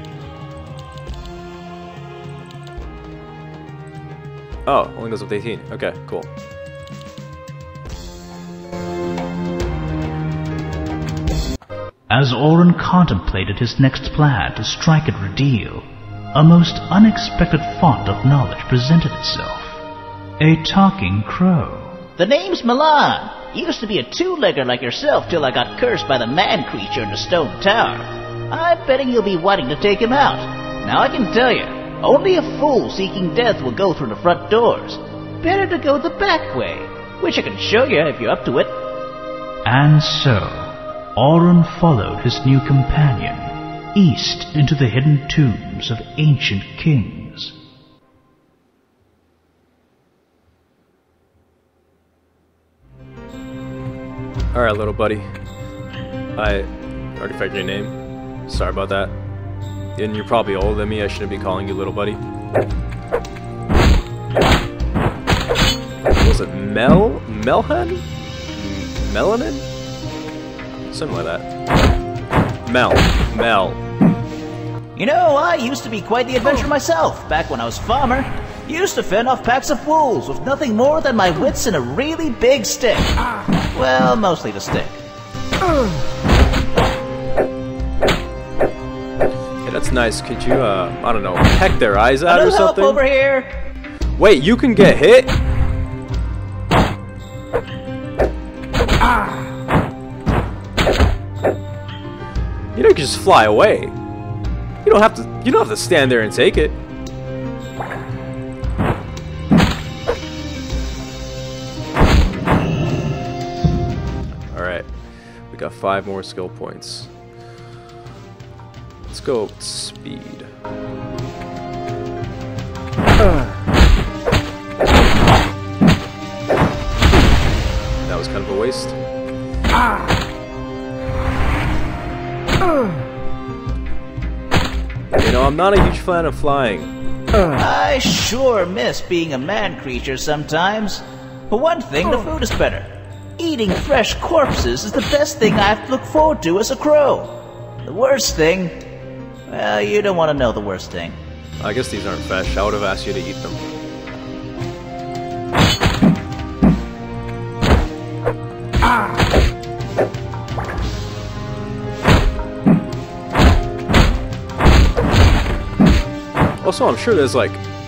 Oh, only goes up to 18. Okay, cool. As Orin contemplated his next plan to strike at Radil, a most unexpected font of knowledge presented itself. A talking crow. The name's Milan. Used to be a two-legger like yourself till I got cursed by the man creature in the stone tower. I'm betting you'll be wanting to take him out. Now I can tell you, only a fool seeking death will go through the front doors. Better to go the back way, which I can show you if you're up to it. And so, Orin followed his new companion east into the hidden tombs of ancient kings. Alright, little buddy. I already figured your name. Sorry about that. And you're probably older than me, I shouldn't be calling you little buddy. Was it Mel? Melhan? Melanin? Something like that. Mel. Mel. You know, I used to be quite the adventurer myself, back when I was a farmer. Used to fend off packs of wolves with nothing more than my wits and a really big stick. Well, mostly the stick. Yeah, that's nice. Could you, uh, I don't know, peck their eyes out A or little help something? over here. Wait, you can get hit? You know, you can just fly away. You don't have to. You don't have to stand there and take it. All right, we got five more skill points. Let's go speed. That was kind of a waste. You know, I'm not a huge fan of flying. I sure miss being a man creature sometimes. For one thing, the food is better. Eating fresh corpses is the best thing I have to look forward to as a crow. The worst thing? Well, you don't want to know the worst thing. I guess these aren't fresh. I would have asked you to eat them. Also, I'm sure there's like